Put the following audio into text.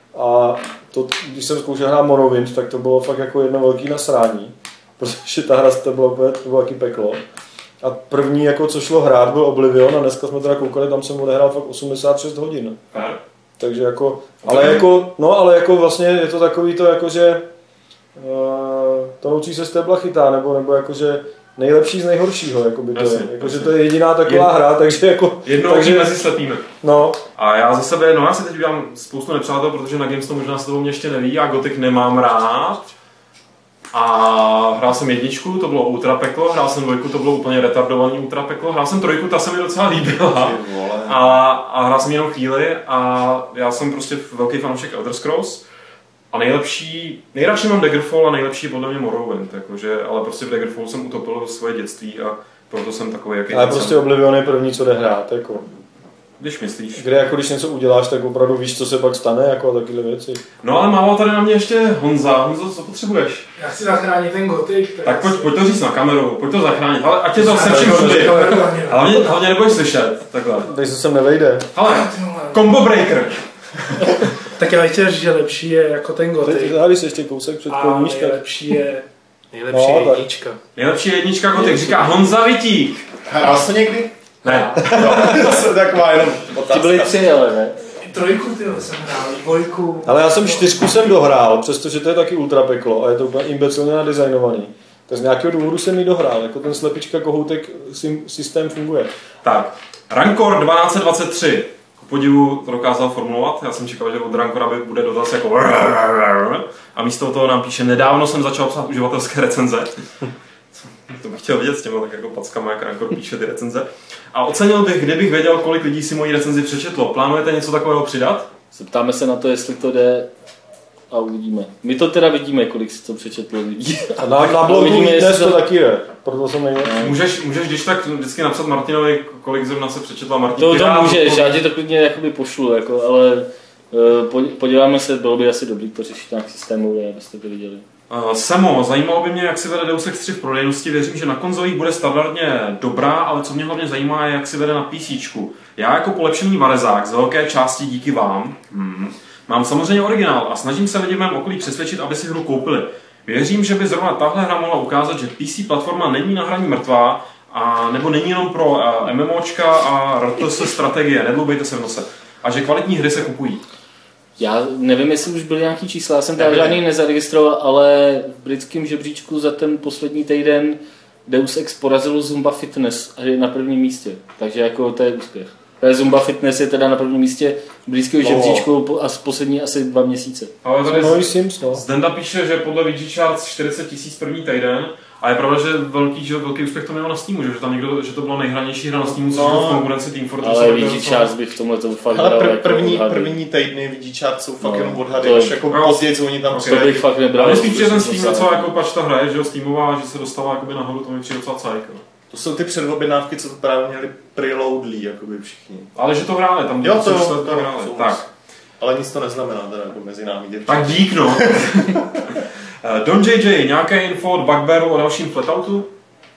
A to, když jsem zkoušel hrát Morrowind, tak to bylo fakt jako jedno velký nasrání, protože ta hra to bylo úplně to bylo taky peklo. A první, jako co šlo hrát, byl Oblivion a dneska jsme teda koukali, tam jsem odehrál fakt 86 hodin. Takže jako, ale jako, no ale jako vlastně je to takový to jako, že uh, to naučí se stebla chytá, nebo, nebo jako, že nejlepší z nejhoršího, jako by to Jasně, je. Jako, že jasně. to je jediná taková Jed- hra, takže jako, Jednou takže, mezi slepými. no, A já za sebe, no já si teď udělám spoustu nepřátel, protože na Games to možná s tebou mě ještě neví, já Gothic nemám rád. A hrál jsem jedničku, to bylo ultra peklo, hrál jsem dvojku, to bylo úplně retardovaný ultra peklo, hrál jsem trojku, ta se mi docela líbila. A, a hrál jsem jenom chvíli a já jsem prostě velký fanoušek Elder Scrolls. A nejlepší, nejradši mám Daggerfall a nejlepší je podle mě Morrowind, jakože, ale prostě v Daggerfall jsem utopil svoje dětství a proto jsem takový, jaký ale jsem. prostě Oblivion je první, co jde hrát, jako. Když myslíš. Kde jako když něco uděláš, tak opravdu víš, co se pak stane, jako a takové věci. No ale mával tady na mě ještě Honza. Honzo, co potřebuješ? Já chci zachránit ten gotik. Tak pojď, pojď to říct na kameru, pojď to zachránit, ale ať je to se vším všude. Hlavně, hlavně nebudeš slyšet, takhle. Tady se sem nevejde. Hele, combo breaker. Tak já bych chtěl říct, že lepší je jako ten gotik. Teď závis se ještě kousek před A nejlepší je nejlepší No, jednička. Nejlepší je jednička kotek, říká Honza Vitík. Hrál jsi někdy? Ne, No, to je taková jenom Ty otázka. byly tři, ale ne? Trojku ty jsem hrál, dvojku. Ale já jsem čtyřku jsem dohrál, přestože to je taky ultra peklo a je to úplně imbecilně nadizajnovaný. Tak z nějakého důvodu jsem ji dohrál, jako ten slepička kohoutek systém funguje. tak. Rancor 1223. podivu to dokázal formulovat. Já jsem čekal, že od Rankora by bude dotaz jako a místo toho nám píše, nedávno jsem začal psát uživatelské recenze. To bych chtěl vidět s těmi tak jako packama, jak Rankor píše ty recenze. A ocenil bych, kdybych věděl, kolik lidí si moji recenzi přečetlo. Plánujete něco takového přidat? Zeptáme se na to, jestli to jde a uvidíme. My to teda vidíme, kolik si to přečetlo lidí. A na, na blogu Uvidíme, dnes jestli to to- taky je, proto jsem nejlepší. Můžeš, můžeš když tak vždycky napsat Martinovi, kolik zrovna se přečetla Martin. To, to můžeš, já ti to klidně jakoby pošlu, jako, ale eh, po- podíváme se, bylo by asi dobrý to řešit nějak systémově, abyste to viděli. Uh, Samo, zajímalo by mě, jak si vede Deus Ex 3 v prodejnosti. Věřím, že na konzolích bude standardně dobrá, ale co mě hlavně zajímá, je, jak si vede na PC. Já jako polepšený varezák z velké části díky vám hmm, mám samozřejmě originál a snažím se lidi v mém okolí přesvědčit, aby si hru koupili. Věřím, že by zrovna tahle hra mohla ukázat, že PC platforma není na hraní mrtvá, a nebo není jenom pro uh, MMOčka a RTS strategie, nedloubejte se v nose. A že kvalitní hry se kupují. Já nevím, jestli už byly nějaký čísla, já jsem tam žádný nezaregistroval, ale v britském žebříčku za ten poslední týden Deus Ex porazilo Zumba Fitness a je na prvním místě. Takže jako to je úspěch. To Zumba Fitness je teda na prvním místě britského No. žebříčku po- a z poslední asi dva měsíce. Ale tady No Sims, no. Zdenda píše, že podle VG Charts 40 tisíc první týden a je pravda, že velký, že velký úspěch to mělo na Steamu, že, tam někdo, že to byla nejhranější hra na Steamu, což No. bylo v konkurenci Team Fortress. Ale to docela- Charts by v tomhle to fakt Ale pr- jako první, odhady. první týdny vidí čát jsou fakt No, jenom odhady, to- až jako no. později, co oni tam Ok. To bych fakt nebral. Ale spíš, že ten Steam docela. jako pač ta hra je, že jo, Steamová, že se dostala jakoby nahoru, to mi přijde docela cajk. To jsou ty předobjednávky, co to právě měli preloadlí, jakoby všichni. Ale že to hráli, tam Jo, to to jo, hráli. Tak, Ale nic to neznamená teda jako mezi námi děti. tak dík no. Eh, Don JJ, nějaké info od Bugbearu o dalším flatoutu?